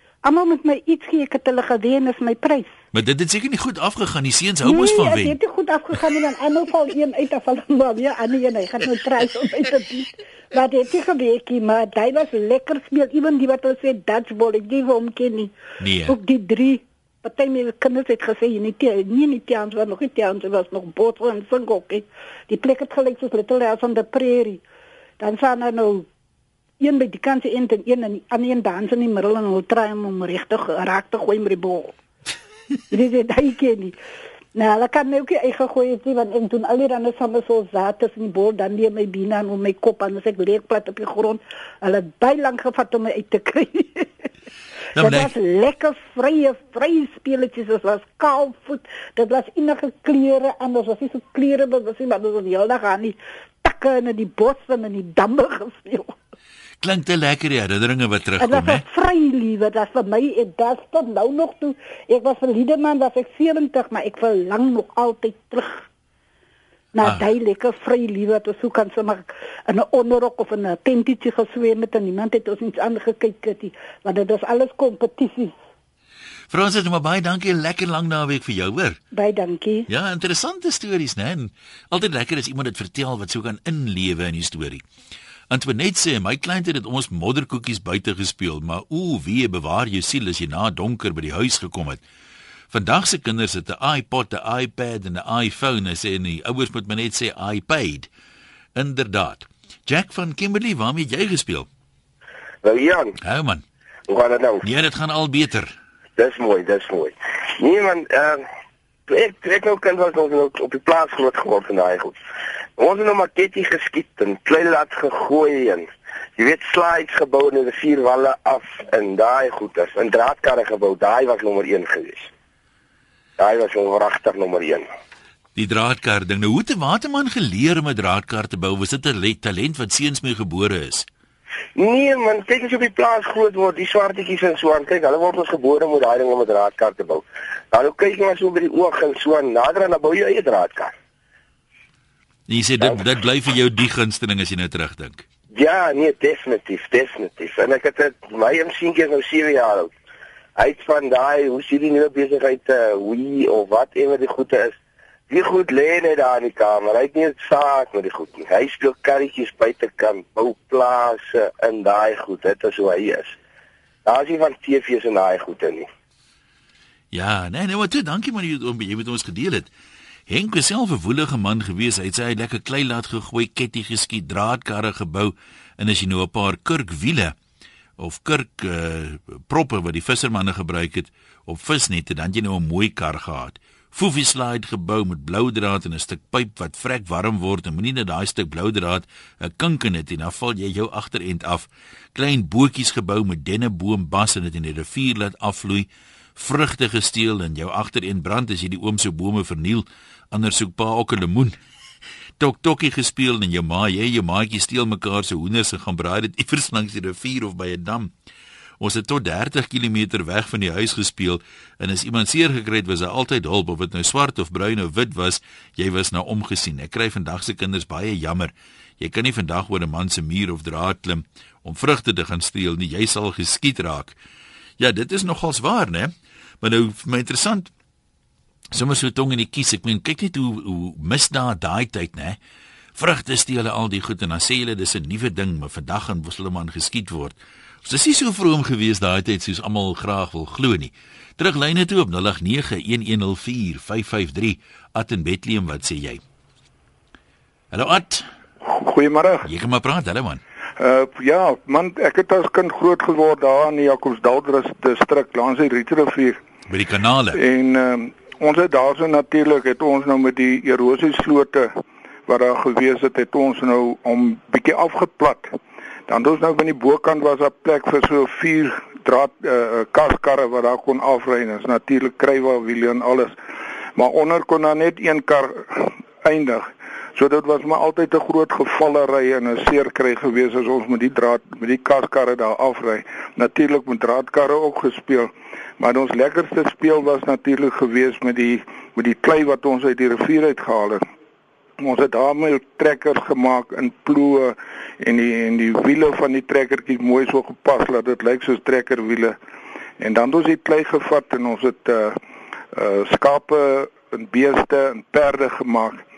Almal moet my iets gee, ek het hulle gewen is my prys. Maar dit het seker nie goed afgegaan. Die seuns hou mos van Nee, wen. dit het nie goed afgegaan nie dan ander val een uit af val maar weer ander een hy gaan nou try om uit te beat. Maar dit het geweekie, maar hy was lekker speel. Iemand die wat hulle sê dodgeball, ek gee hom ken nie. Nee. Ook die drie Party my kinders het gesê jy nie te- nie nie Tians was nog nie Tians was nog Botswana en Singok. Die plek het gelyk soos Little House on the Prairie. Dan staan daar nou een by die kant se eind en een aan die ander een dans in die middel en hulle try om hom regtig raak te gooi met die bal. Dit is daai ken nie. Nou, hulle kan my ook nie eie gooi het nie want ek doen al die ander samme so zates in die bol dan lê my bene aan om my kop aan as ek leek plat op die grond. Hulle baie lank gevat om my uit te kry. Dan Dit blyk- was lekker vrye vrye speletjies, dit was kaalvoet, dit was enige klere anders, was nie so klere maar was nie maar dit was die hele dag aan die takke en in die bosse en in die damme gespeel. Klink te lekker die herinneringe wat Dit was terugkom, hè? 'n vryliewe, dit vir my en dit tot nou nog toe. Ek was verlede maand was ek 70, maar ek verlang nog altyd terug na Ah. daai lekker vryliewe wat ons so kan sommer in 'n onderrok of in 'n tentjie geswem het en niemand het ons iets aangekyk het nie, want dit is alles kompetisies. Frans het maar baie dankie, lekker lang naweek vir jou, hoor. Baie dankie. Ja, interessante stories, né? En altyd lekker as iemand dit vertel wat sou kan inlewe in die storie. Antoinette sê my kleintyd het ons modderkoekies buite gespeel, maar ooh, wie bewaar jou siel as jy na donker by die huis gekom het. Vandag se kinders het 'n iPod, 'n iPad en 'n iPhone, as en die ouers moet maar net sê iPad. Inderdaad. Jack van Kimberley, waarmee jy gespeel? Nou Jan, Hou man. hoe gaan dit nou? Nee, dit gaan al beter. Dis mooi, dis mooi. Nee man, ehm uh, ek ek nou kind was ons nou op die plaas groot geword en daai goed. Ons het nou maketjie geskiet en klein laat gegooi en jy weet slides gebou in die vier walle af en daai goeders en draadkarre gebou. Daai was nommer 1 gewees. Daai was onwragtig nommer 1. Die draadkar ding. Nou hoe het 'n waterman geleer om 'n draadkar te bou? Was dit 'n le- talent wat seuns mee gebore is? Nee man, kyk as jy op die plaas groot word, die swartetjies en so aan. Kyk, hulle word ons gebore met daai ding om 'n draadkar te bou. Nou nou kyk maar so by die oog en so aan, nader aan dan bou jy eie draadkar. En jy sê dit dit bly vir jou die gunsteling as jy nou terugdink. Ja, nee, definitief, definitief. En ek het dit my is nou 7 jaar oud. Hy het van daai hoe sien die nuwe besigheid uh wie of wat ewe die goede is. Die goed lê net daar in die kamer. Hy het nie 'n saak met die goed nie. Hy speel karretjies buitekant, bou plase in daai goed. Dit is hoe hy is. Daar is nie van TV's en daai goede nie. Ja, nee, nee, maar toe, dankie man jy om jy met ons gedeel het. Henk was self 'n woelige man gewees. Hy het sy hy lekker klei laat gegooi, ketty geskiet, draadkarre gebou en as jy nou 'n paar kurkwiele of kurk uh, proppe wat die vissermanne gebruik het op visnette, dan jy nou 'n mooi kar gehad. Foofie slide gebou met blou draad en 'n stuk pyp wat vrek warm word en moenie net daai stuk blou draad 'n kink in dit en dan val jy jou agterend af. Klein bootjies gebou met denneboom bas en dit in die rivier laat afvloei. Vrugte gesteel en jou agterend brand as jy die oom se bome verniel. Anders soek pa ook 'n lemoen. Tok tokkie gespeel en jou ma, jy jou maatjie steel mekaar se hoenders en gaan braai dit iewers langs die rivier of by 'n dam. Ons het tot 30 km weg van die huis gespeel en as iemand seer gekry het, was hy altyd hulp of dit nou swart of bruin of wit was, jy was nou omgesien. Ek kry vandag se kinders baie jammer. Jy kan nie vandag oor 'n man se muur of draad klim om vrugte te gaan steel nie. Jy sal geskiet raak. Ja, dit is nogals waar, né? Maar nou vir my interessant. Sommige so tong in die kies. Ek meen, kyk net hoe hoe misdaad daai tyd, né? Vrugte steel al die goed en dan sê hulle dis 'n nuwe ding, maar vandag gaan Wosselman geskiet word. Ons is nie so vroom gewees daai tyd soos almal graag wil glo nie. Teruglyne toe op 0891104553 at in Bethlehem, wat sê jy? Hallo At. Goeiemôre. Jy kom maar praat, hallo man. Uh ja, man, ek het as kind groot geword daar in die Jacobsdal distrik langs die Rietrivier by die kanale. En uh, ons het daarso natuurlik het ons nou met die erosieslote wat daar gewees het, het ons nou om bietjie afgeplat. Dan ons nou van die bokant was 'n plek vir so vier draad uh, kaskarre wat daar kon afry en is natuurlik krywa wiele en alles. Maar onder kon daar net een kar eindig. So dit was maar altyd 'n groot gevallery en 'n seer kry gewees as ons met die draad met die kaskarre daar afry. Natuurlik met draadkarre ook gespeel. Maar ons lekkerste speel was natuurlik gewees met die met die klei wat ons uit die rivier uit gehaal het. Ons het daarmee trekkers gemaak in ploë en die en die wiele van die trekkertjies mooi so gepas dat dit lyk soos trekkerwiele. En dan het ons dit klei gevat en ons het uh uh skape en beeste en perde gemaak.